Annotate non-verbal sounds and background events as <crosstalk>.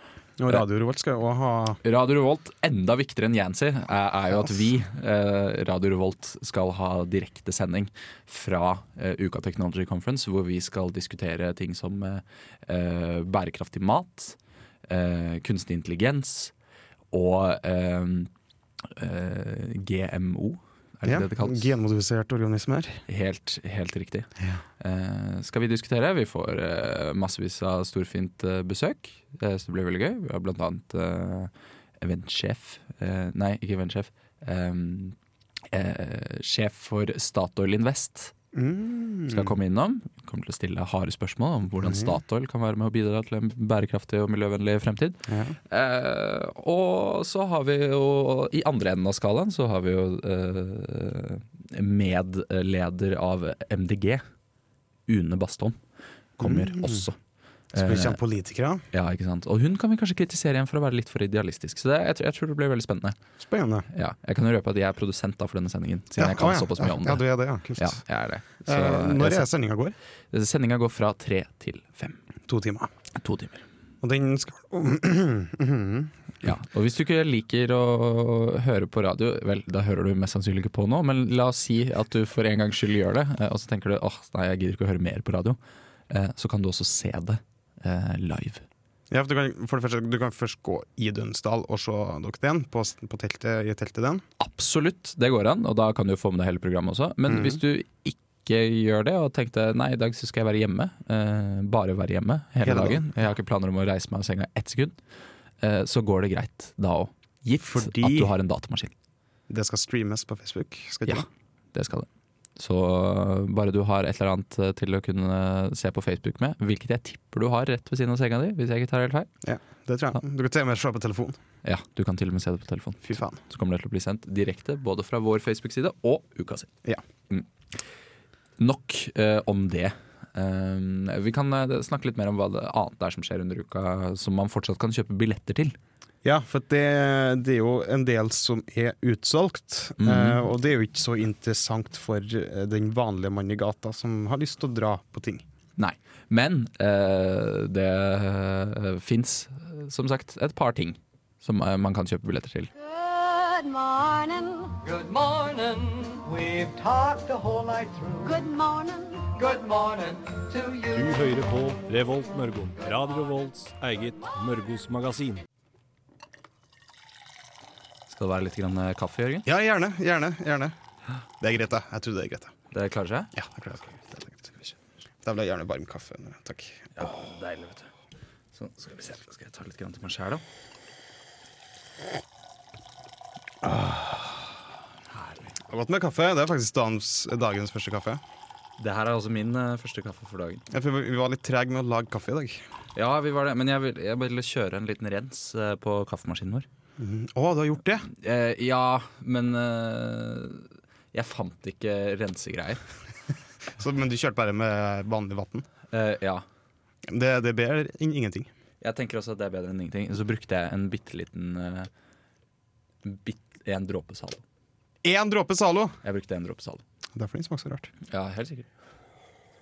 og Radio Revolt skal jo også ha Radio Revolt, enda viktigere enn Yancy, er, er jo at vi, eh, Radio Revolt, skal ha direkte sending fra eh, Uka Technology Conference, hvor vi skal diskutere ting som eh, eh, bærekraftig mat, eh, kunstig intelligens og eh, eh, GMO. Er det ja, det det kalles? genmodifiserte organismer. Helt, helt riktig. Eh, skal vi diskutere? Vi får eh, massevis av storfint eh, besøk, eh, så det blir veldig gøy. Vi har blant annet eh, eventsjef eh, Nei, ikke eventsjef. ehm, eh, sjef for Statoil Invest Mm. skal komme innom. Kommer til å stille harde spørsmål om hvordan Statoil kan være med å bidra til en bærekraftig og miljøvennlig fremtid. Ja. Eh, og så har vi jo I andre enden av skalaen så har vi jo eh, Mm. medleder av MDG, Une Bastholm, kommer også. Eh, Spør ikke om politikere. Ja, ikke sant? Og hun kan vi kanskje kritisere igjen for å være litt for idealistisk. Så det, jeg, tror- jeg tror det blir veldig spennende. Spennende. Ja, jeg kan jo røpe at jeg er produsent da for denne sendingen, siden jeg kan å ja. såpass mye om Ja, du det. er det, ja. Kult. Ja, jeg er det. Så, Eh, når er sendinga går? Sendinga går fra tre til fem. To timer. To timer. Og den skal <clears throat> Ja, og hvis du ikke liker å høre på radio, vel, da hører du mest sannsynlig ikke på nå, men la oss si at du for en gangs skyld gjør det, eh, og så tenker du åh, nei, jeg gidder ikke å høre mer på radio. Eh, Så kan du også se det eh, live. Ja, for du kan, for det første, du kan først gå i Dønsdal og se dere den, på, på teltet, i teltet den. Absolutt, Mhm. det går an, og da kan du jo få med deg hele programmet også. Men hvis du ikke gjør det, og tenkte nei, i dag så skal jeg være hjemme, eh, bare være hjemme hele, Hele dagen, jeg har ikke planer om å reise meg av senga ett sekund, eh, så går det greit da òg. Gitt Fordi- at du har en datamaskin. Det skal streames på Facebook. Skal ikke Ja, det? det skal det. Så eh, bare du har et eller annet eh, til å kunne se på Facebook med, hvilket jeg tipper du har rett ved siden av senga di, hvis jeg ikke tar helt feil. det tror jeg. Du kan til og med se på telefon. Ja, du kan til og med se det på telefon. Fy faen. Så kommer det til å bli sendt direkte både fra vår Facebook-side og uka si. Ja. Mm. Nok eh, om det. Um, vi kan eh, snakke litt mer om hva det annet det er som skjer under uka, som man fortsatt kan kjøpe billetter til. Ja, for det, det er jo en del som er utsolgt. Mhm. eh, og det er jo ikke så interessant for eh, den vanlige mann i gata som har lyst til å dra på ting. Nei. Men eh, det uh, fins, som sagt, et par ting som eh, man kan kjøpe billetter til. Good morning. Good morning. We've talked the whole night through. Good morning. Good morning to you. Du hører på Revolt Mørgo. Radio Revolts eget Mørgos magasin. Skal det være litt grann eh, kaffe, Jørgen? Ja, gjerne. Gjerne. gjerne. Det er greit, da. Jeg tror det er greit. da. Det klarer seg? Ja, det er greit. Det er greit. Da vil jeg gjerne varm kaffe. Takk. Ja, deilig, vet du. Så Sånn, skal vi se. Skal jeg ta litt grann til meg sjæl, da? Det er Godt med kaffe. Det er faktisk dagens, dagens første kaffe. Det her er også min eh, første kaffe for dagen. Ja, for Vi var litt trege med å lage kaffe i dag. Ja, vi var det, men jeg ville, jeg ville kjøre en liten rens eh, på kaffemaskinen vår. Å, du har gjort det? Eh, ja, men eh, jeg fant ikke rensegreier. Så, men du kjørte bare med vanlig vann? Eh, ja. Det, det ber in ingenting. Jeg tenker også at det er bedre enn ingenting. Så brukte jeg en bitte liten eh, bitt- En dråpe Zalo. Én dråpe Zalo! Jeg brukte en dråpe Zalo. Derfor den smaker så rart. Ja, helt sikkert.